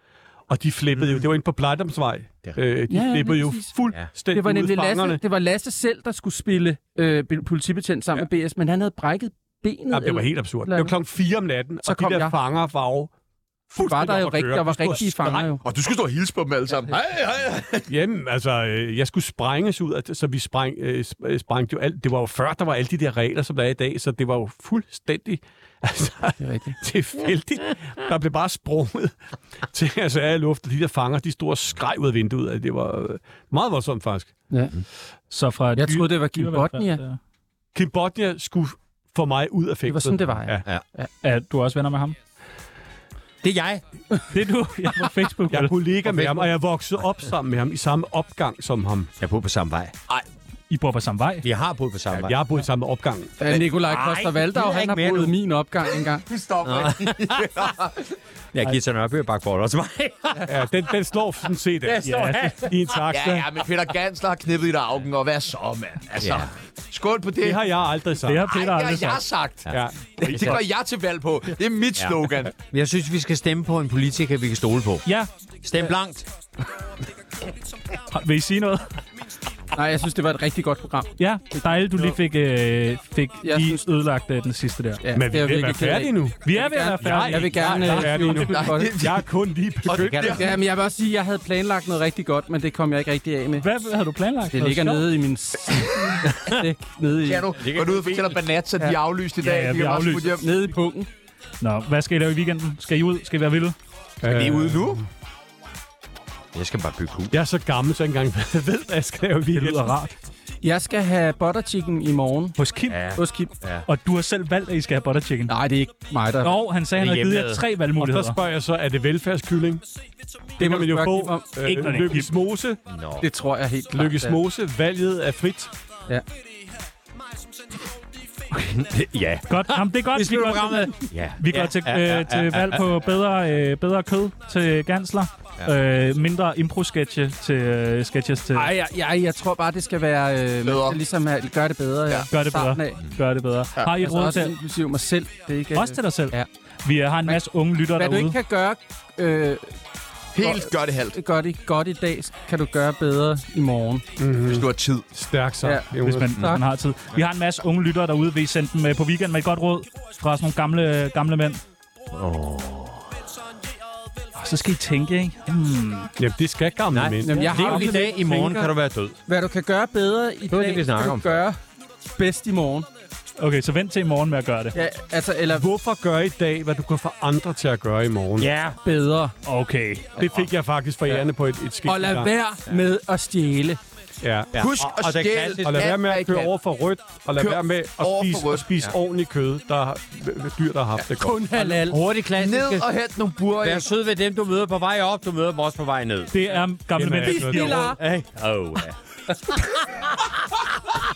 Og de flippede jo. Det var inde på Blejdomsvej. Det er Øh, de Mm. Ja, ja, flippede lige jo præcis. fuldstændig Det var ud nemlig Lasse, fangerne. det var Lasse selv, der skulle spille øh, be- politibetjent sammen ja. med B.S., men han havde brækket benet. Jamen, det var eller- helt absurd. Det Eller- var klokken 4 om natten, Så og de kom der jeg. fanger var jo var fuldstændig der, jo oppe at rigtig, køre. der var De skulle rigtige fanger jo. Og du skulle stå og hilse på dem alle sammen. Hej, hej, hej. Jamen, altså, øh, jeg skulle sprænges ud, at- så vi spræng, øh, sp- øh, sprængte jo alt. Det var jo før, der var alle de der regler, som der er i dag, så det var jo fuldstændig altså, Det er rigtigt. tilfældigt. Der blev bare sprunget til altså, af luften. De der fanger, de stod og skreg ud af vinduet. og Det var øh, meget voldsomt, faktisk. Så fra Jeg dy- troede, det var Kim dyrevelfærd Bodnia. til- Kim Bodnia skulle få mig ud af fængslet. Det var sådan, det var. Ja. Ja. Er du også venner med ham? Det er jeg. Det er du. Jeg er på Facebook. Jeg er kollega med ham, og jeg voksede op sammen med ham i samme opgang som ham. Jeg bor på samme vej. I bor på samme vej. Vi har boet på samme vej. Jeg har boet i samme opgang. Øh, Nikolaj Koster Valdau, gider han ikke har mere boet nu. min opgang engang. Du stopper ikke. Jeg giver til Nørreby og bakke for også mig. Ja, den, den slår sådan set af. Ja. i en taxa. Ja, ja, men Peter Gansler har knippet i dig augen, og hvad så, mand? Altså, Ja. skål på det. Det har jeg aldrig sagt. Det har Ej, Peter det aldrig har jeg sagt. sagt. Ja. Det går jeg til valg på. Det er mit slogan. Men Jeg synes, vi skal stemme på en politiker, vi kan stole på. Ja. Stem blankt. Vil I sige noget? Nej, jeg synes, det var et rigtig godt program. Ja. Dejligt, du lige fik, øh, fik Jeg lige synes- ødelagt øh, den sidste der. Ja, Men det vi er er ved jeg at virkelig være ked af. færdige nu. Vi er ved at være færdige. Jeg vil gerne Nej, øh, der er vi sige nu. undskyld for det. Jeg er kun lige begyndt. Kan du- Ja, men jeg vil også sige, at jeg havde planlagt noget rigtig godt, men det kom jeg ikke rigtig af med. Hvad havde du planlagt? Det Noget ligger sjovt? nede i min sæk, nede i, Kan du gå ud og fortælle Banat, at de er aflyst i dag? ja, De vi kan er bare smutte aflyst. hjem. nede i pungen. Nå, hvad skal I lave i weekenden? Skal I ud? Skal I være vilde? Vi er ude nu. Jeg skal bare bygge hus. Jeg er så gammel, så jeg ikke engang ved, hvad jeg skal lave i Det lyder weekenden. rart. Jeg skal have butter chicken i morgen Hos Kim. Ja. hos Kim. Og du har selv valgt, at I skal have butter chicken. Nej, det er ikke mig, der... Og han sagde, at han havde givet jer Hjemmelavet. tre Og valgmuligheder. så spørger jeg så, er det velfærdskylling? Det kan må man du jo spørge få. Kim om. Øh, Ikke når det er Lykkes Mose. Nå. Det tror jeg helt klart. Lykkes det er. Mose. Valget er frit. Ja. Godt. Jamen, det er godt. Vi, går, Ja. vi går til, øh, til valg på bedre, øh, bedre kød til gansler. Øh, mindre impro-sketche til øh, sketches til Ej, jeg, jeg, jeg tror bare, det skal være... Øh, man Bedre. skal ligesom have, gør det bedre. Ja. Gør det bedre. Af. Gør det bedre. Har I Altså råd også til inklusive mig selv. Det er ikke, øh, også til dig selv? Ja. Vi øh, har en masse unge lyttere Hvad du derude. ikke kan gøre, øh, Helt gør det halvt, gør det godt i dag, kan du gøre bedre i morgen. hvis du har tid. Stærk sig. Ja. Jonas. hvis man, hvis man har tid. Vi har en masse unge lyttere derude. Vi sendte dem øh, på weekend med et godt råd fra sådan nogle gamle, øh, gamle mænd. Oh. Og så skal I tænke, ikke? Hmm. Jamen, det skal gamle Nej. mænd. Jamen, jeg har Lev i lidt- dag, i morgen tænker- kan du være død. Hvad du kan gøre bedre i var dag, det, vi snakker kan om du gøre bedst i morgen. Okay, så vent til i morgen med at gøre det. Ja, altså, eller Hvorfor gør i dag, hvad du kan få andre til at gøre i morgen? Ja. bedre. Okay. Det fik jeg faktisk fra jerne på et, et skidt. Og lad være med at stjæle. Ja. Ja. Husk Og- at og det stjæle klassiske- Og lad være med Alt, at hvad I køre kan. over for rødt, og lad Kør være med at over for spise, rødt. at spise ordentligt kød, der har- dyr, der har haft det godt. Kun halal. Hurtigt Ned klassiske. og hent nogle burger. Vær sød ved dem, du møder på vej op. Du møder dem også på vej ned. Det er gamle Det mænd. er ikke noget, det er Pilar. Hey. Oh, ja.